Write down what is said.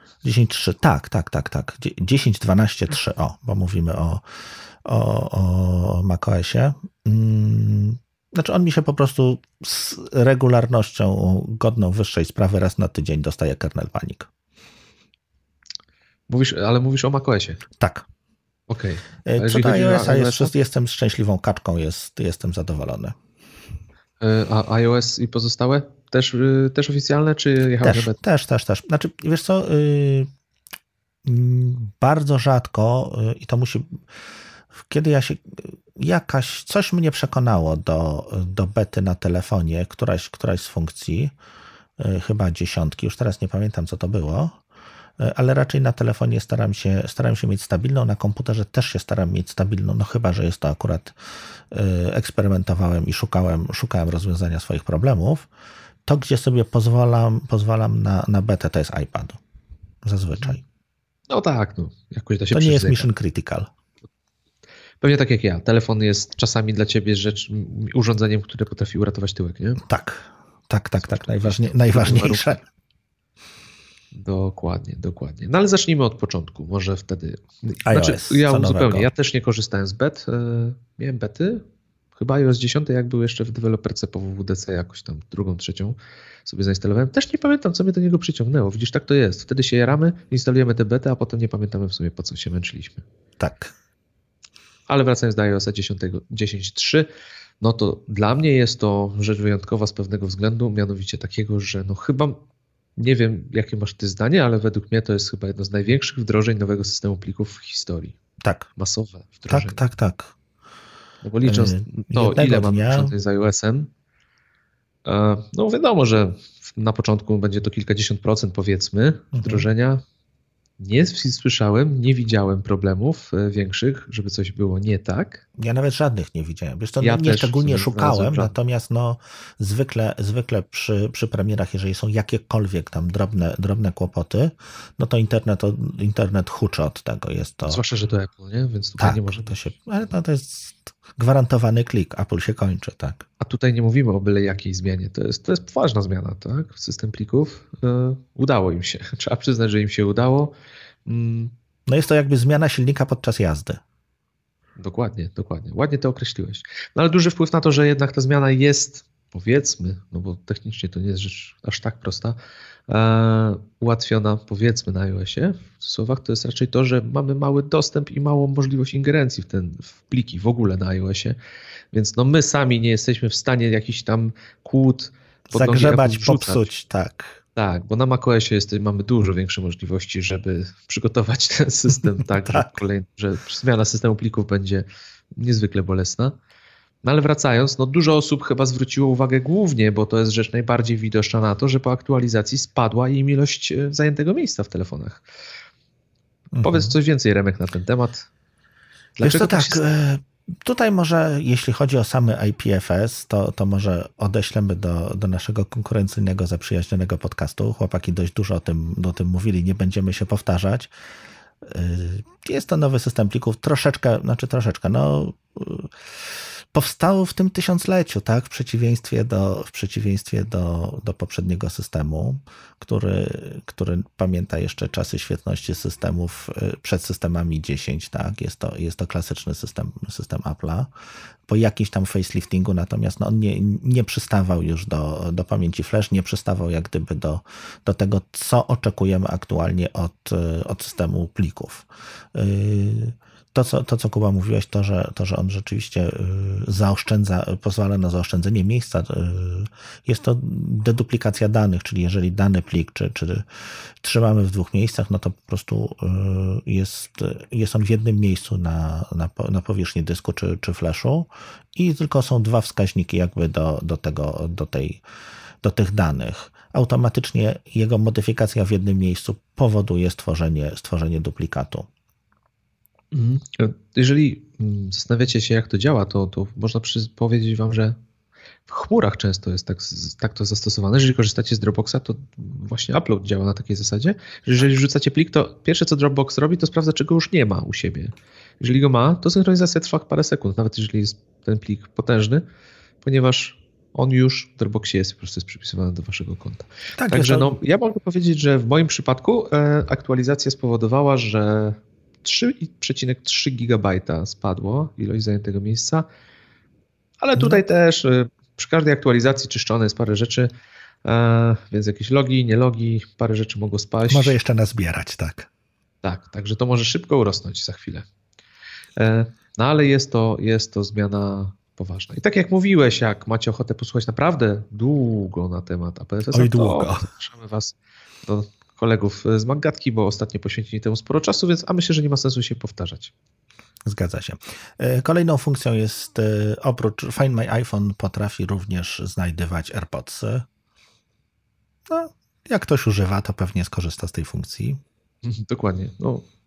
10.3, tak, tak, tak, tak. 10.12.3, o, bo mówimy o, o, o macOSie. Mm, znaczy on mi się po prostu z regularnością godną wyższej sprawy raz na tydzień dostaje kernel panic. Mówisz, ale mówisz o macOSie? Tak. Okej. Okay. Co do iOS-a jest, jestem szczęśliwą kaczką, jest, jestem zadowolony. E, a iOS i pozostałe? Też, y, też oficjalne, czy jechałeś też, też, też, też. Znaczy, wiesz co, yy, bardzo rzadko yy, i to musi... Kiedy ja się... Jakaś, coś mnie przekonało do, do bety na telefonie, któraś, któraś z funkcji, yy, chyba dziesiątki, już teraz nie pamiętam, co to było, ale raczej na telefonie staram się, staram się mieć stabilną, na komputerze też się staram mieć stabilną, no chyba, że jest to akurat eksperymentowałem i szukałem, szukałem rozwiązania swoich problemów, to, gdzie sobie pozwalam, pozwalam na, na betę, to jest iPad. Zazwyczaj. No tak, no. Jakoś da się to nie jest mission critical. Pewnie tak jak ja. Telefon jest czasami dla ciebie rzecz, urządzeniem, które potrafi uratować tyłek, nie? Tak, tak, tak, tak. Najważnie, najważniejsze. Dokładnie, dokładnie. No ale zacznijmy od początku. Może wtedy. Znaczy, iOS, ja zupełnie. Ja też nie korzystałem z bet. E, miałem bety chyba iOS 10, jak był jeszcze w deweloperce po WWDC, jakoś tam drugą, trzecią sobie zainstalowałem. Też nie pamiętam, co mnie do niego przyciągnęło. Widzisz, tak to jest. Wtedy się jaramy, instalujemy te bety, a potem nie pamiętamy w sumie, po co się męczyliśmy. Tak. Ale wracając do iOS 10.3, no to dla mnie jest to rzecz wyjątkowa z pewnego względu, mianowicie takiego, że no chyba nie wiem, jakie masz ty zdanie, ale według mnie to jest chyba jedno z największych wdrożeń nowego systemu plików w historii. Tak. Masowe wdrożenie. Tak, tak, tak. No bo licząc to, ile mam urządzeń z iOS-em, e, no wiadomo, że na początku będzie to kilkadziesiąt procent powiedzmy mhm. Nie słyszałem, nie widziałem problemów e, większych, żeby coś było nie tak. Ja nawet żadnych nie widziałem. Wiesz, to ja nie szczególnie szukałem, natomiast no, zwykle, zwykle przy, przy premierach, jeżeli są jakiekolwiek tam drobne, drobne kłopoty, no to internet, internet huczy od tego. Jest to... Zwłaszcza, że to Apple, nie? Więc tutaj tak, nie może... To się, ale no, to jest gwarantowany klik. Apple się kończy, tak. A tutaj nie mówimy o byle jakiej zmianie. To jest, to jest poważna zmiana, tak? System plików. Yy, udało im się. Trzeba przyznać, że im się udało. Mm. No jest to jakby zmiana silnika podczas jazdy. Dokładnie, dokładnie. Ładnie to określiłeś. No ale duży wpływ na to, że jednak ta zmiana jest, powiedzmy, no bo technicznie to nie jest rzecz aż tak prosta, e, ułatwiona, powiedzmy, na iOSie. W słowach to jest raczej to, że mamy mały dostęp i małą możliwość ingerencji w ten w pliki w ogóle na iOSie. Więc no my sami nie jesteśmy w stanie jakiś tam kłód zagrzebać, popsuć, tak. Tak, bo na macOSie jest, mamy dużo większe możliwości, żeby przygotować ten system tak, tak. Że, kolejny, że zmiana systemu plików będzie niezwykle bolesna. No ale wracając, no dużo osób chyba zwróciło uwagę głównie, bo to jest rzecz najbardziej widoczna na to, że po aktualizacji spadła im ilość e, zajętego miejsca w telefonach. Mhm. Powiedz coś więcej, Remek, na ten temat. Dlaczego Wiesz to tak, e, Tutaj może, jeśli chodzi o samy IPFS, to, to może odeślemy do, do naszego konkurencyjnego, zaprzyjaźnionego podcastu. Chłopaki dość dużo o tym, o tym mówili, nie będziemy się powtarzać. Y, jest to nowy system plików, troszeczkę, znaczy troszeczkę, no powstało w tym tysiącleciu, tak? W przeciwieństwie do, w przeciwieństwie do, do poprzedniego systemu, który, który pamięta jeszcze czasy świetności systemów y, przed systemami 10, tak? Jest to, jest to klasyczny system, system Apple'a. Po jakimś tam faceliftingu, natomiast no, on nie, nie przystawał już do, do pamięci flash, nie przystawał jak gdyby do, do tego, co oczekujemy aktualnie od, y, od systemu plików. Yy, to, co, to, co Kuba mówiłeś, to że, to, że on rzeczywiście y, zaoszczędza, pozwala na zaoszczędzenie miejsca, y, jest to deduplikacja danych, czyli jeżeli dany plik, czy, czy trzymamy w dwóch miejscach, no to po prostu y, jest, jest on w jednym miejscu na, na, na powierzchni dysku czy, czy flashu i tylko są dwa wskaźniki jakby do, do tego, do tej, do tych danych. Automatycznie jego modyfikacja w jednym miejscu powoduje stworzenie, stworzenie duplikatu. Mhm. Jeżeli mm, zastanawiacie się, jak to działa, to, to można powiedzieć Wam, że w chmurach często jest tak, tak to zastosowane. Jeżeli korzystacie z Dropboxa, to właśnie upload działa na takiej zasadzie, że jeżeli wrzucacie plik, to pierwsze co Dropbox robi, to sprawdza, czego już nie ma u siebie. Jeżeli go ma, to synchronizacja trwa parę sekund, nawet jeżeli jest ten plik potężny, ponieważ on już w Dropboxie jest, po prostu jest przypisywany do waszego konta. Tak, Także no, ja mogę powiedzieć, że w moim przypadku e, aktualizacja spowodowała, że 3,3 GB spadło ilość zajętego miejsca, ale tutaj no. też e, przy każdej aktualizacji czyszczone jest parę rzeczy, e, więc jakieś logi, nie logi, parę rzeczy mogło spaść. Może jeszcze nazbierać, tak. Tak, także to może szybko urosnąć za chwilę. E, no ale jest to, jest to zmiana poważna. I tak jak mówiłeś, jak macie ochotę posłuchać naprawdę długo na temat APFS, Oj, długo. to zapraszamy Was do kolegów z Maggatki, bo ostatnio poświęcili temu sporo czasu, więc a myślę, że nie ma sensu się powtarzać. Zgadza się. E, kolejną funkcją jest, e, oprócz Find My iPhone potrafi również znajdywać AirPods. No, jak ktoś używa, to pewnie skorzysta z tej funkcji. Dokładnie. No,